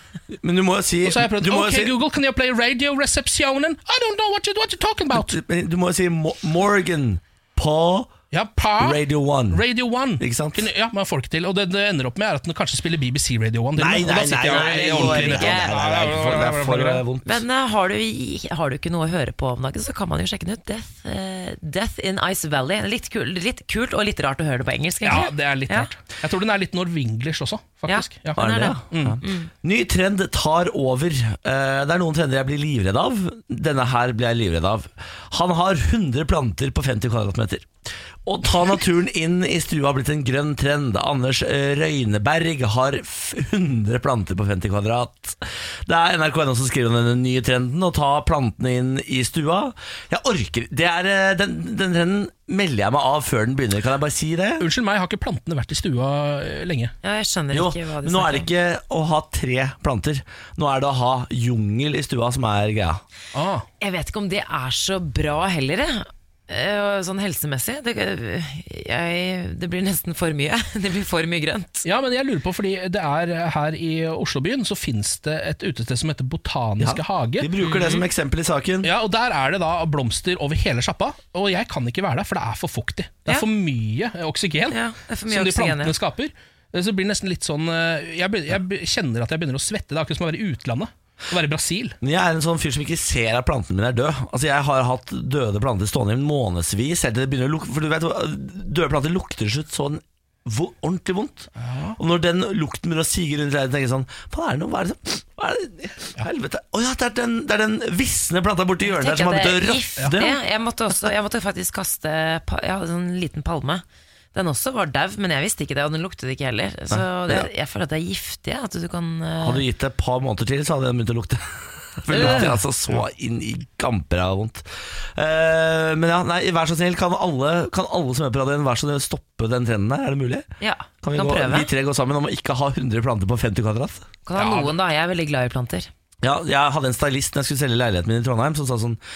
Men du må jo si Og så har jeg prøvd Ok si- Google, can you play radio receptionen? I don't know what, you, what you're talking about Men Du må jo si Mo Morgan på Ja, pa Radio 1. Radio 1 Ikke sant? Kunne- Ja, man får ikke til Og det det ender opp med er at den kanskje spiller BBC Radio 1 Nei, Og da nei, sitter nei, jeg nei, i det går ikke. nettopp. Nei, nei, nei, for- Det er for eh, vondt. Men eh, har, du, har du ikke noe å høre på om dagen, så kan man jo sjekke den ut. Death, eh, Death in Ice Valley. Litt, kul, litt kult og litt rart å høre det på engelsk. Ja, egentlig. det er litt Ja. rart Jeg tror den er litt norvinglish også, faktisk Ja. ja. Den er det, det. ja? Mm. Ny trend tar over. Eh, Det er noen trender jeg blir livredd av. Denne her blir jeg livredd av. Han har 100 planter på 50 kvadratmeter. Å ta naturen inn i stua har blitt en grønn trend. Anders eh, Røyneberg har 100 planter på 50 kvadrat. Det er NRK.no som skriver om denne nye trenden, å ta plantene inn i stua. Jeg orker det er, eh, den, den trenden melder jeg meg av før den begynner. Kan jeg bare si det? Unnskyld meg, har ikke plantene vært i stua eh, lenge? Ja, jeg skjønner Jo, ikke hva de men nå er det ikke å ha tre planter. Nå er det å ha jungel i stua som er greia. Ah, Jeg vet ikke om det er så bra heller, jeg. Eh, Sånn helsemessig. Det, jeg, det blir nesten for mye. Det blir for mye grønt. ja, men jeg lurer på Fordi det er eh, her i Oslobyen Så finnes det et utested som heter Botaniske Hage De bruker det som eksempel i saken. Ja, og Der er det da blomster over hele sjappa, og jeg kan ikke være der, for det er for fuktig. Det er Ja. for mye eh, oksygen Ja, for mye som de plantene ja. skaper. skaper. Så det blir nesten litt sånn eh, Jeg, jeg kjenner at jeg begynner å svette. Det er akkurat som å være i utlandet. Å være i Brasil. Jeg er en sånn fyr som ikke ser at plantene mine er døde. Altså Jeg har hatt døde planter stående i månedsvis. helt til det begynner å lukte For du vet, Døde planter lukter til slutt sånn vo ordentlig vondt. Og når den lukten begynner å sige rundt deg, tenker jeg sånn Hva er det nå? Hva er det, hva er det? Helvete. Å ja, det er den, det er den visne planta borti hjørnet der som har begynt å råtne. giftig. Jeg måtte, også, jeg måtte faktisk kaste Jeg hadde en sånn liten palme. Den også var daud, men jeg visste ikke det, og den luktet ikke heller. Så det, jeg føler at det er giftig. At du kan uh... Hadde du gitt det et par måneder til, så hadde den begynt å lukte. For det lukter altså så inn i gamper av vondt. Uh, men ja, nei, vær så snill, kan alle, kan alle som er på radioen Vær så snill stoppe den trenden der? Er det mulig? Ja, Kan vi, kan gå, prøve. vi tre gå sammen om å ikke ha 100 planter på 50 kvadrat? Kan ha noen, da. Jeg er veldig glad i planter. Ja, jeg hadde en stylist når jeg skulle selge leiligheten min i Trondheim, som sa sånn